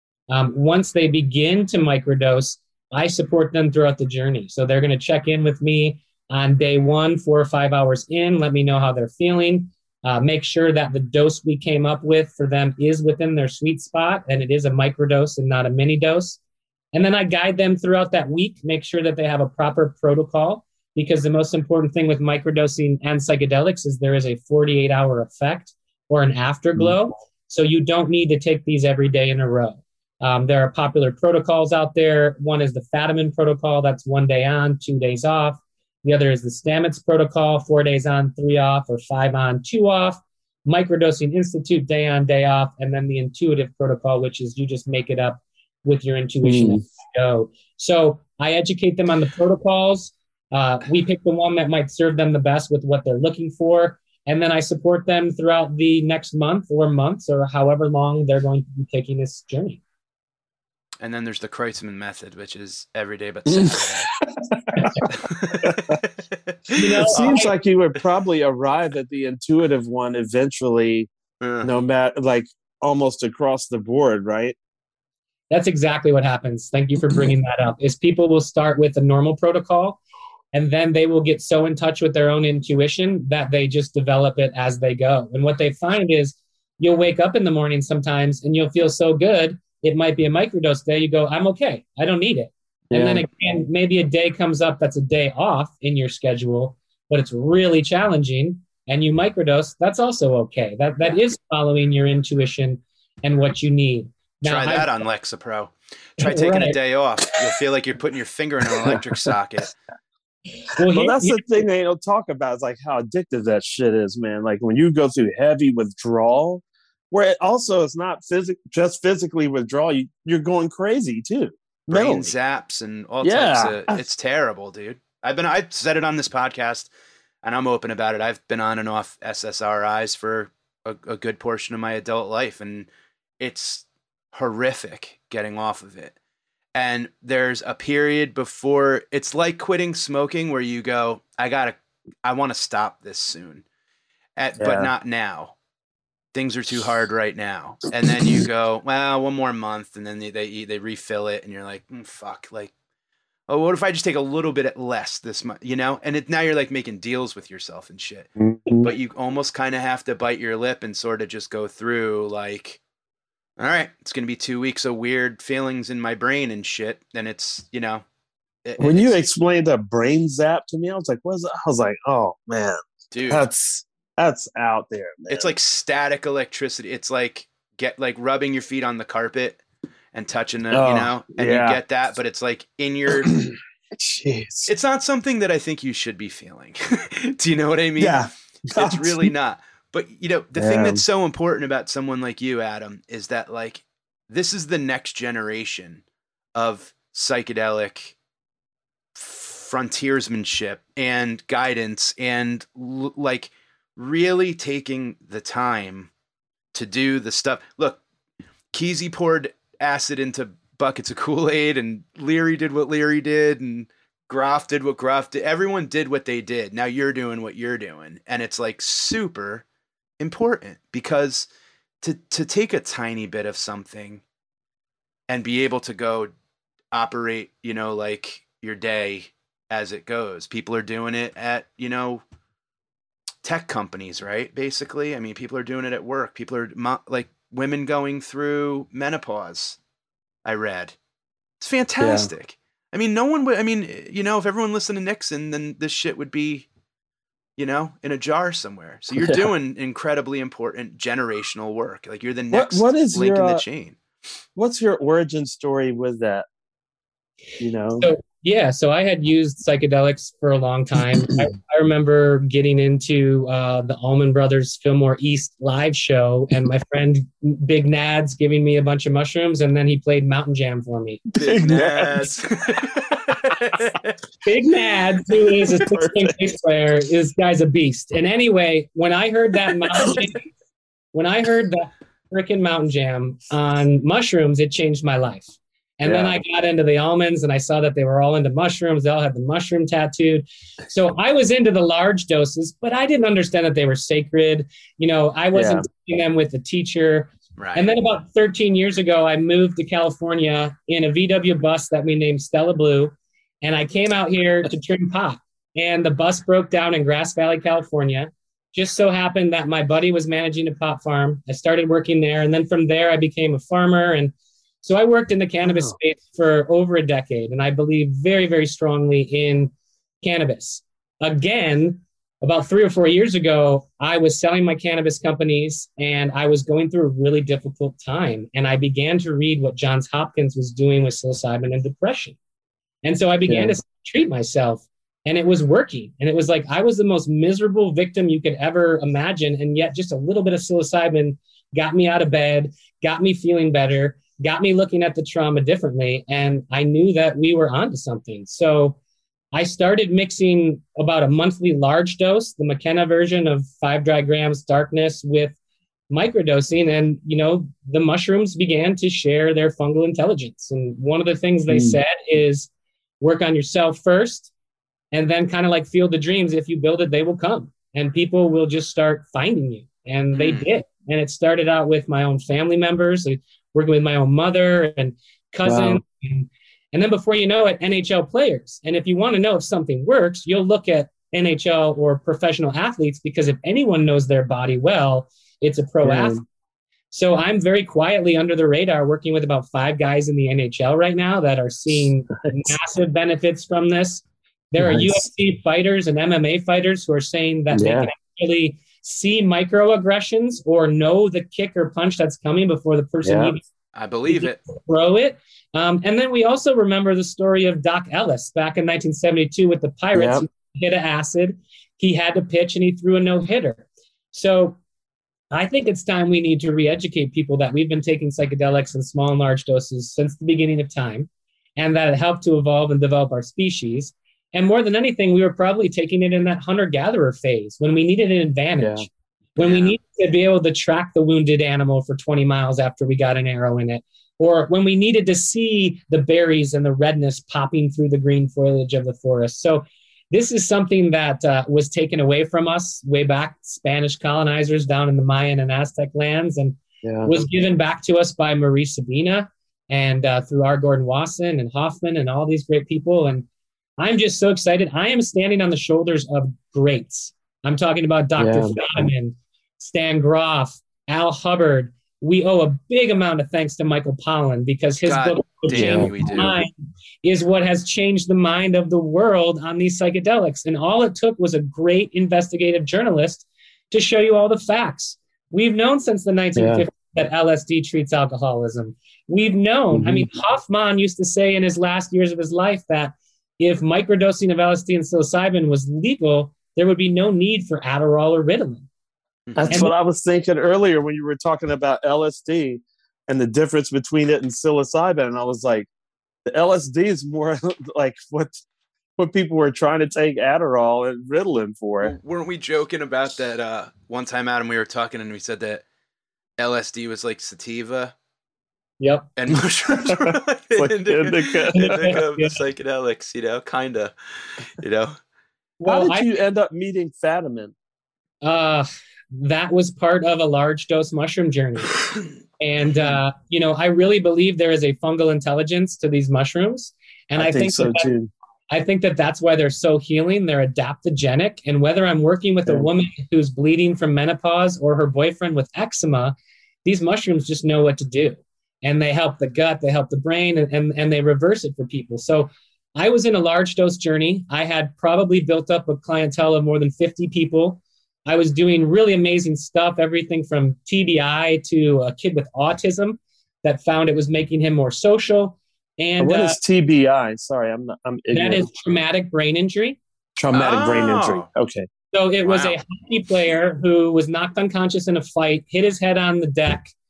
Um, once they begin to microdose, I support them throughout the journey. So they're going to check in with me on day one, four or five hours in, let me know how they're feeling. Uh, make sure that the dose we came up with for them is within their sweet spot and it is a microdose and not a mini dose. And then I guide them throughout that week, make sure that they have a proper protocol because the most important thing with microdosing and psychedelics is there is a 48 hour effect or an afterglow. Mm-hmm. So you don't need to take these every day in a row. Um, there are popular protocols out there. One is the Fadiman protocol, that's one day on, two days off. The other is the Stamets protocol, four days on, three off, or five on, two off. Microdosing Institute, day on, day off. And then the intuitive protocol, which is you just make it up with your intuition Mm. go. So I educate them on the protocols. Uh, we pick the one that might serve them the best with what they're looking for. And then I support them throughout the next month or months or however long they're going to be taking this journey. And then there's the Kreutzmann method, which is every day but Saturday. You know, it seems like you would probably arrive at the intuitive one eventually, Uh, no matter like almost across the board, right? That's exactly what happens. Thank you for bringing that up. Is people will start with a normal protocol and then they will get so in touch with their own intuition that they just develop it as they go. And what they find is you'll wake up in the morning sometimes and you'll feel so good. It might be a microdose day. You go, I'm okay. I don't need it. And then again, maybe a day comes up that's a day off in your schedule, but it's really challenging and you microdose, that's also okay. That that is following your intuition and what you need. Now, Try I- that on Lexapro. Try taking a day off. You'll feel like you're putting your finger in an electric socket. Well, well, here- that's here- the thing they don't talk about is like how addictive that shit is, man. Like when you go through heavy withdrawal, where it also it's not physic just physically withdrawal, you, you're going crazy too. Brain mentally. zaps and all Yeah. types of it's terrible, dude. I've been I've said it on this podcast and I'm open about it. I've been on and off SSRIs for a, a good portion of my adult life and it's horrific getting off of it. And there's a period before it's like quitting smoking where you go, I gotta, I want to stop this soon, At, but not now. Things are too hard right now. And then you go, well, one more month, and then they they, they refill it, and you're like, mm, fuck, like, oh, what if I just take a little bit less this month, you know? And it, now you're like making deals with yourself and shit Mhm. but you almost kind of have to bite your lip and sort of just go through like all right it's going to be two weeks of weird feelings in my brain and shit and it's you know it- When you explained the brain zap to me, I was like, "What's?" that? I was like, "Oh man, dude that's that's out there, man." it's like static electricity it's like get like rubbing your feet on the carpet and touching them Oh, you know and yeah. you get that but it's like in your jeez, it's not something that i think you should be feeling do you know what i mean yeah, it's really not. But you know, the thing that's so important about someone like you, Adam, is that like this is the next generation of psychedelic frontiersmanship and guidance and like really taking the time to do the stuff. Look, Kesey poured acid into buckets of Kool-Aid and Leary did what Leary did and Grof did what Grof did. Everyone did what they did. Now you're doing what you're doing. And it's like super important because to to take a tiny bit of something and be able to go operate, you know, like your day as it goes. People are doing it at, you know, tech companies, right? Basically, I mean, people are doing it at work. People are mo- like women going through menopause. I read. It's fantastic. I mean, no one would. I mean, you know, if everyone listened to Nixon, then this shit would be, you know, in a jar somewhere. So you're Yeah. doing incredibly important generational work. Like you're the What- next what is link your, in the chain. What's your origin story with that? You know, So yeah, so I had used psychedelics for a long time. I, I remember getting into uh, the Allman Brothers Fillmore East live show, and my friend Big Nads giving me a bunch of mushrooms, and then he played Mountain Jam for me. Big Nads. Big Nads, who is a six-string bass player, is guy's a beast. And anyway, when I heard that Mountain Jam, when I heard that freaking Mountain Jam on mushrooms, it changed my life. And then I got into the Allmans and I saw that they were all into mushrooms. They all had the mushroom tattooed. So I was into the large doses, but I didn't understand that they were sacred. You know, I wasn't taking them with the teacher. right. And then about 13 years ago, I moved to California in a VW bus that we named Stella Blue. And I came out here to trim pot. And the bus broke down in Grass Valley, California. Just so happened that my buddy was managing a pot farm. I started working there. And then from there, I became a farmer. And so I worked in the cannabis Wow. space for over a decade. And I believe very, very strongly in cannabis. Again, about three or four years ago, I was selling my cannabis companies and I was going through a really difficult time. And I began to read what Johns Hopkins was doing with psilocybin and depression. And so I began yeah. to treat myself and it was working. And it was like I was the most miserable victim you could ever imagine. And yet, just a little bit of psilocybin got me out of bed, got me feeling better, got me looking at the trauma differently. And I knew that we were onto something. So I started mixing about a monthly large dose, the McKenna version of five dry grams darkness with microdosing. And, you know, the mushrooms began to share their fungal intelligence. And one of the things they mm. said is work on yourself first and then kind of like feel the dreams. If you build it, they will come and people will just start finding you. And they mm. did. And it started out with my own family members, working with my own mother and cousin. Wow. And, and then before you know it, NHL players. And if you want to know if something works, you'll look at NHL or professional athletes because if anyone knows their body well, it's a pro yeah. athlete. So I'm very quietly under the radar working with about five guys in the NHL right now that are seeing massive benefits from this. There nice. are UFC fighters and MMA fighters who are saying that yeah. they can actually see microaggressions or know the kick or punch that's coming before the person yeah. I believe it. Throw it. Um, and then we also remember the story of Doc Ellis back in 1972 with the Pirates. Yep. He hit an acid. He had to pitch and he threw a no hitter. So I think it's time we need to re educate people that we've been taking psychedelics in small and large doses since the beginning of time and that it helped to evolve and develop our species. And more than anything, we were probably taking it in that hunter gatherer phase when we needed an advantage, yeah. when yeah. we needed to be able to track the wounded animal for 20 miles after we got an arrow in it, or when we needed to see the berries and the redness popping through the green foliage of the forest. So, this is something that uh, was taken away from us way back, Spanish colonizers down in the Mayan and Aztec lands, and yeah. was given back to us by Maria Sabina and uh, through R. Gordon Wasson and Hofmann and all these great people. And I'm just so excited. I am standing on the shoulders of greats. I'm talking about Dr. Yeah. Stan Grof, Al Hubbard, we owe a big amount of thanks to Michael Pollan because his God book damn, Mind is what has changed the mind of the world on these psychedelics. And all it took was a great investigative journalist to show you all the facts. We've known since the 1950s yeah. that LSD treats alcoholism. We've known, mm-hmm. I mean, Hofmann used to say in his last years of his life that if microdosing of LSD and psilocybin was legal, there would be no need for Adderall or Ritalin. That's and what I was thinking earlier when you were talking about LSD and the difference between it and psilocybin. And I was like, the LSD is more like what what people were trying to take Adderall and Ritalin for. Weren't we joking about that uh, one time, Adam? We were talking and we said that LSD was like sativa. Yep. And mushrooms were like indica, indica, indica yeah. psychedelics, you know, kind of, you know. Well, How did I, you end up meeting Fadiman? Uh, that was part of a large dose mushroom journey. And uh, you know, I really believe there is a fungal intelligence to these mushrooms, and I, I think, think, so that, too. I think that that's why they're so healing. They're adaptogenic, and whether I'm working with yeah. a woman who's bleeding from menopause or her boyfriend with eczema, these mushrooms just know what to do, and they help the gut, they help the brain, and and, and they reverse it for people. So. I was in a large dose journey. I had probably built up a clientele of more than 50 people I was doing really amazing stuff, everything from TBI to a kid with autism that found it was making him more social. And what uh, is TBI? Sorry, I'm not, I'm ignorant. That is traumatic brain injury. Traumatic oh. brain injury. Okay. So it was wow. a hockey player who was knocked unconscious in a fight, hit his head on the deck,